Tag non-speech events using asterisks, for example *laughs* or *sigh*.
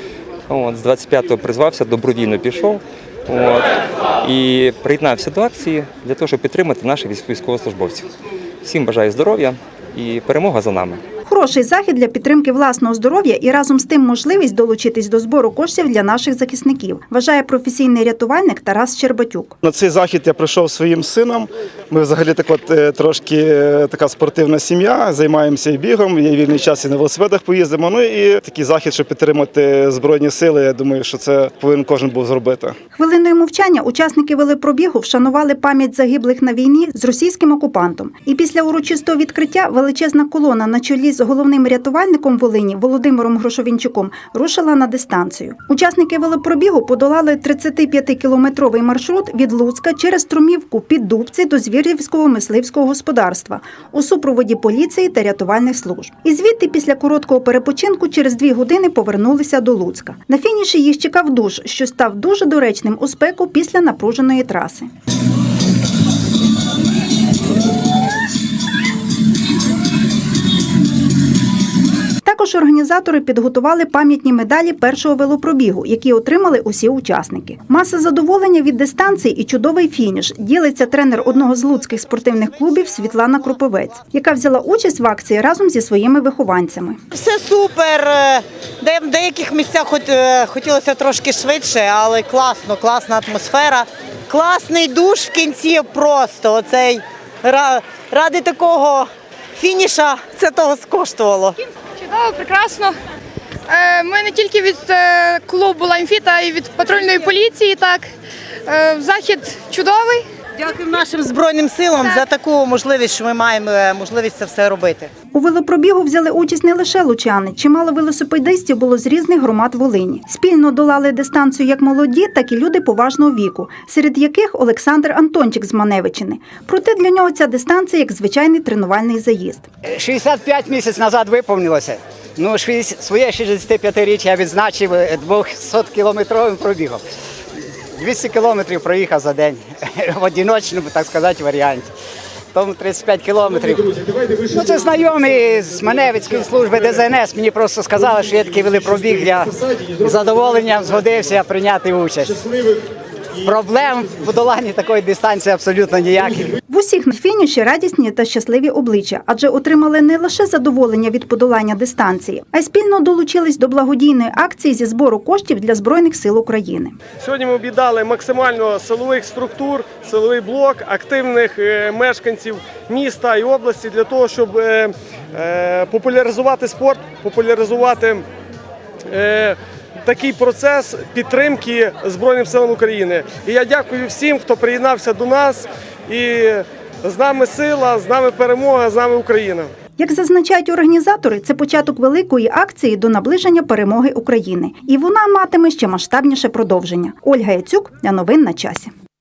От, з 25-го призвався, добровільно пішов. От, і приєднався до акції для того, щоб підтримати наших військ- військовослужбовців. Всім бажаю здоров'я і перемога за нами. Хороший захід для підтримки власного здоров'я і разом з тим можливість долучитись до збору коштів для наших захисників, вважає професійний рятувальник Тарас Щербатюк. На цей захід я прийшов зі своїм сином. Ми взагалі так от е, трошки е, така спортивна сім'я, займаємося і бігом, є вільний час і на велосипедах поїздимо. Ну і такий захід, щоб підтримати збройні сили. Я думаю, що це повинен кожен був зробити. Хвилиною мовчання учасники велопробігу вшанували пам'ять загиблих на війні з російським окупантом. І після урочистого відкриття величезна колона на чолі з головним рятувальником Волині Володимиром Грошовінчуком рушила на дистанцію. Учасники велопробігу подолали 35-кілометровий маршрут від Луцька через Трумівку під Дубці до Звір'ївського мисливського господарства у супроводі поліції та рятувальних служб. І звідти після короткого перепочинку через дві години повернулися до Луцька. На фініші їх чекав душ, що став дуже доречним у спеку після напруженої траси. Також організатори підготували пам'ятні медалі першого велопробігу, які отримали усі учасники. Маса задоволення від дистанції і чудовий фініш ділиться тренер одного з луцьких спортивних клубів Світлана Круповець, яка взяла участь в акції разом зі своїми вихованцями. Все супер. е, в деяких місцях е, хотілося трошки швидше, але класно, класна атмосфера. Класний душ в кінці просто. Оцей ради такого фініша це того скоштувало. Чудово, прекрасно. Е, Ми не тільки від е, клубу Лаймфіт, а й від патрульної поліції. Так Е, захід чудовий. Дякую нашим збройним силам за таку можливість, що ми маємо можливість це все робити. У велопробігу взяли участь не лише лучани. Чимало велосипедистів було з різних громад Волині. Спільно долали дистанцію як молоді, так і люди поважного віку, серед яких Олександр Антончик з Маневичини. Проте для нього ця дистанція як звичайний тренувальний заїзд. 65 місяців назад виповнилося. Ну, своє 65-річчя я відзначив 200-кілометровим пробігом. 200 кілометрів проїхав за день *laughs* в одиночному, так сказати, варіанті. Тому 35 кілометрів. Ну, це знайомі з Маневицької служби ДЗНС. Мені просто сказали, що є такий велипробіг. Я з задоволенням згодився прийняти участь. Проблем в подоланні такої дистанції абсолютно ніяких. В усіх на фініші радісні та щасливі обличчя, адже отримали не лише задоволення від подолання дистанції, а й спільно долучились до благодійної акції зі збору коштів для збройних сил України. Сьогодні ми об'єднали максимально силових структур, силовий блок, активних е, мешканців міста і області для того, щоб е, е, популяризувати спорт, популяризувати такий процес підтримки Збройним силам України. І я дякую всім, хто приєднався до нас. І з нами сила, з нами перемога, з нами Україна. Як зазначають організатори, це початок великої акції до наближення перемоги України, і вона матиме ще масштабніше продовження. Ольга Яцюк для новин на часі.